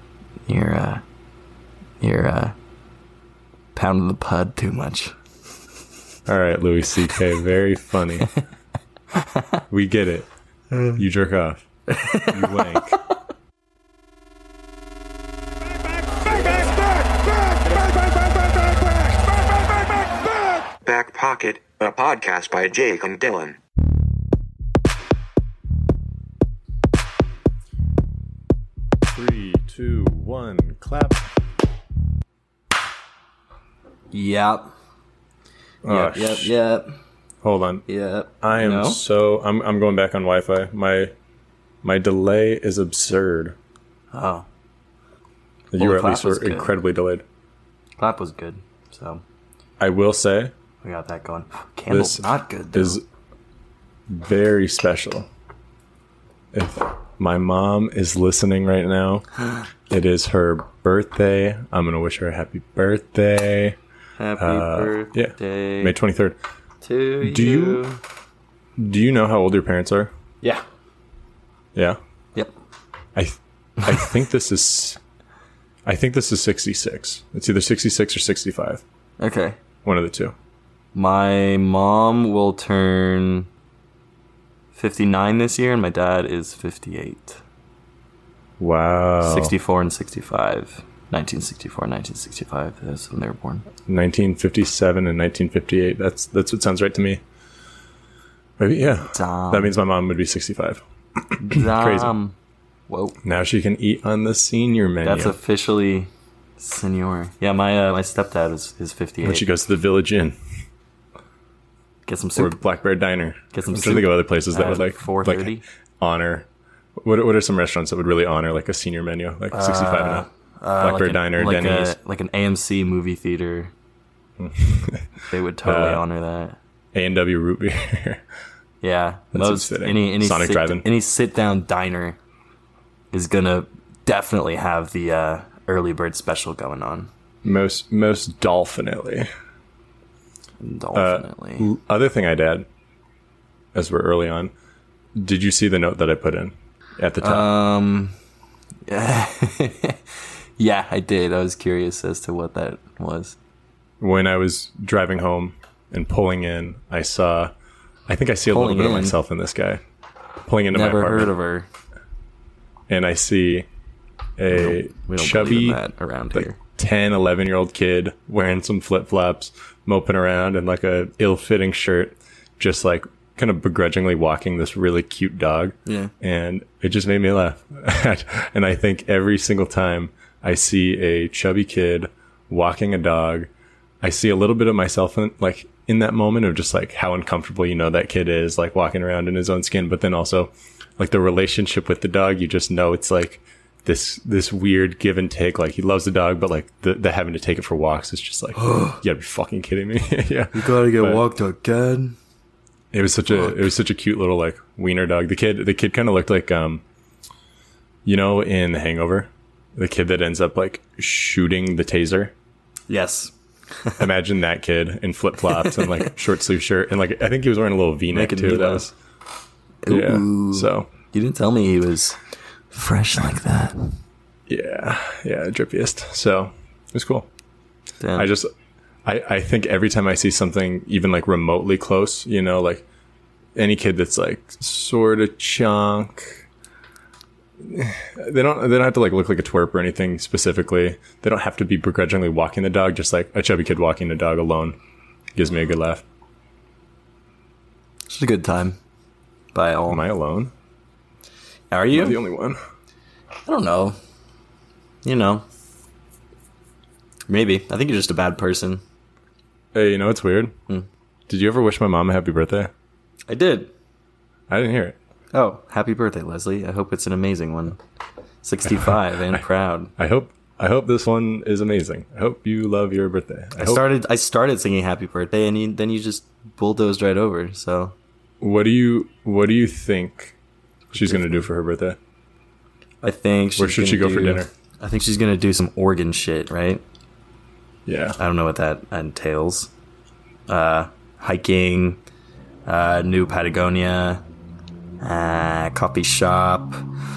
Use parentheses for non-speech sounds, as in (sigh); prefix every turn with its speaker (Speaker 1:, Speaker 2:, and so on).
Speaker 1: you're uh you're uh pounding the pud too much.
Speaker 2: All right, Louis C.K. Very funny. we get it. You jerk off. You wank.
Speaker 3: Back Pocket, a podcast by Jake and Dylan.
Speaker 2: Three, two, one, clap.
Speaker 1: Yep.
Speaker 2: Oh,
Speaker 1: Yep. Yep.
Speaker 2: sh-
Speaker 1: Yep.
Speaker 2: Hold on.
Speaker 1: Yep.
Speaker 2: I am
Speaker 1: No?
Speaker 2: so I'm I'm going back on Wi-Fi. My my delay is absurd.
Speaker 1: Oh,
Speaker 2: you
Speaker 1: the
Speaker 2: at
Speaker 1: clap
Speaker 2: least
Speaker 1: was
Speaker 2: were
Speaker 1: good.
Speaker 2: incredibly delayed.
Speaker 1: clap was good. So
Speaker 2: I will say
Speaker 1: we got that going. Campbell's
Speaker 2: This
Speaker 1: not good. Though.
Speaker 2: is very special. If my mom is listening right now, it is her birthday. I'm gonna wish her a happy birthday.
Speaker 1: Happy
Speaker 2: Uh, yeah,
Speaker 1: birthday
Speaker 2: May 23rd.
Speaker 1: to
Speaker 2: Do you-
Speaker 1: you.
Speaker 2: Do you know how old your parents are?
Speaker 1: Yeah.
Speaker 2: Yeah,
Speaker 1: Yep.
Speaker 2: I th- I think this is I think this is 66. It's either 66 or 65.
Speaker 1: Okay.
Speaker 2: One of the two.
Speaker 1: My mom will turn 59 this year, and my dad is 58.
Speaker 2: Wow.
Speaker 1: 64 and 65. 1964, 1965. That's when they were born.
Speaker 2: 1957 and 1958. That's that's what sounds right to me. Maybe yeah.
Speaker 1: Damn.
Speaker 2: That means my mom would be 65.
Speaker 1: Damn. Whoa.
Speaker 2: Now she can eat on the senior menu.
Speaker 1: That's officially senior. Yeah, my uh, my stepdad is, is 58.
Speaker 2: when she goes to the Village Inn
Speaker 1: Get some
Speaker 2: or
Speaker 1: soup.
Speaker 2: Black Bear Diner.
Speaker 1: Get some
Speaker 2: I'm trying to
Speaker 1: soup
Speaker 2: think of other places that
Speaker 1: at
Speaker 2: would like
Speaker 1: 4:30?
Speaker 2: like honor. What what are some restaurants that would really honor like a senior menu like 65 and up? Black
Speaker 1: Uh, like
Speaker 2: Bear
Speaker 1: an-
Speaker 2: Diner,
Speaker 1: like
Speaker 2: Denny's.
Speaker 1: A, like an AMC movie
Speaker 2: (laughs)
Speaker 1: theater. they would totally
Speaker 2: Uh,
Speaker 1: honor that.
Speaker 2: A and W root beer. (laughs)
Speaker 1: Yeah,
Speaker 2: That's
Speaker 1: most
Speaker 2: upsetting.
Speaker 1: any any
Speaker 2: Sonic
Speaker 1: sit,
Speaker 2: Drive-In.
Speaker 1: any sit down diner is gonna definitely have the uh, early bird special going on.
Speaker 2: most most dolphinately. Uh,
Speaker 1: Definitely.
Speaker 2: L- Other thing I'd add, as we're early on, did you see the note that I put in at the top?
Speaker 1: um, yeah, I did. I was curious as to what that was.
Speaker 2: when I was driving home and pulling in, I saw, I think I see a little
Speaker 1: Pulling
Speaker 2: bit of
Speaker 1: in?
Speaker 2: myself in this guy, pulling into
Speaker 1: Never
Speaker 2: my apartment,
Speaker 1: heard of her.
Speaker 2: and I see a
Speaker 1: We don't
Speaker 2: chubby,
Speaker 1: believe in that around
Speaker 2: like
Speaker 1: here.
Speaker 2: 10, 11 year old kid wearing some flip flops, moping around in like a ill fitting shirt, just like kind of begrudgingly walking this really cute dog.
Speaker 1: Yeah.
Speaker 2: and it just made me laugh. (laughs) and I think every single time I see a chubby kid walking a dog, I see a little bit of myself in like in that moment of just like how uncomfortable you know that kid is like walking around in his own skin, but then also like the relationship with the dog, you just know it's like this this weird give and take. Like he loves the dog, but like the, the having to take it for walks is just like you gotta be fucking kidding me. (laughs) yeah.
Speaker 1: Gotta get
Speaker 2: But-
Speaker 1: walked again.
Speaker 2: It was such a it was such a cute little like wiener dog. The kid the kid kind of looked like um, you know, in The Hangover, the kid that ends up like shooting the taser.
Speaker 1: Yes.
Speaker 2: Imagine that kid in flip flops and like short sleeve shirt and like I think he was wearing a little V neck
Speaker 1: Making me
Speaker 2: too. That was
Speaker 1: laugh.
Speaker 2: yeah.
Speaker 1: Ooh.
Speaker 2: So
Speaker 1: You didn't tell me he was fresh like that.
Speaker 2: yeah yeah drippiest. So it was cool.
Speaker 1: Damn.
Speaker 2: I just I, I think every time I see something even like remotely close, you know, like any kid that's like sort of chunk they don't they don't have to like look like a twerp or anything specifically. They don't have to be begrudgingly walking the dog, just like a chubby kid walking the dog alone gives me a good laugh.
Speaker 1: It's a good time. By all.
Speaker 2: Am I alone?
Speaker 1: Are
Speaker 2: Am I the
Speaker 1: you?
Speaker 2: only one?
Speaker 1: I don't know. You know. Maybe. I think you're just a bad person.
Speaker 2: Hey, you know what's weird? Did you ever wish my mom a happy birthday?
Speaker 1: I did.
Speaker 2: I didn't hear it.
Speaker 1: Oh, happy birthday, Leslie. I hope it's an amazing
Speaker 2: (laughs)
Speaker 1: one. 65 and proud.
Speaker 2: I hope I hope this one is amazing. I hope you love your birthday. I
Speaker 1: I
Speaker 2: hope,
Speaker 1: started I started singing happy birthday and you, then you just bulldozed right over. So,
Speaker 2: What do you What do you think she's gonna do for her birthday?
Speaker 1: I think
Speaker 2: Where should
Speaker 1: she's
Speaker 2: she
Speaker 1: gonna
Speaker 2: go for
Speaker 1: do-
Speaker 2: dinner?
Speaker 1: I think she's going to do some organ shit, right?
Speaker 2: Yeah,
Speaker 1: I don't know what that entails. Uh, hiking, uh, new Patagonia, uh, coffee shop,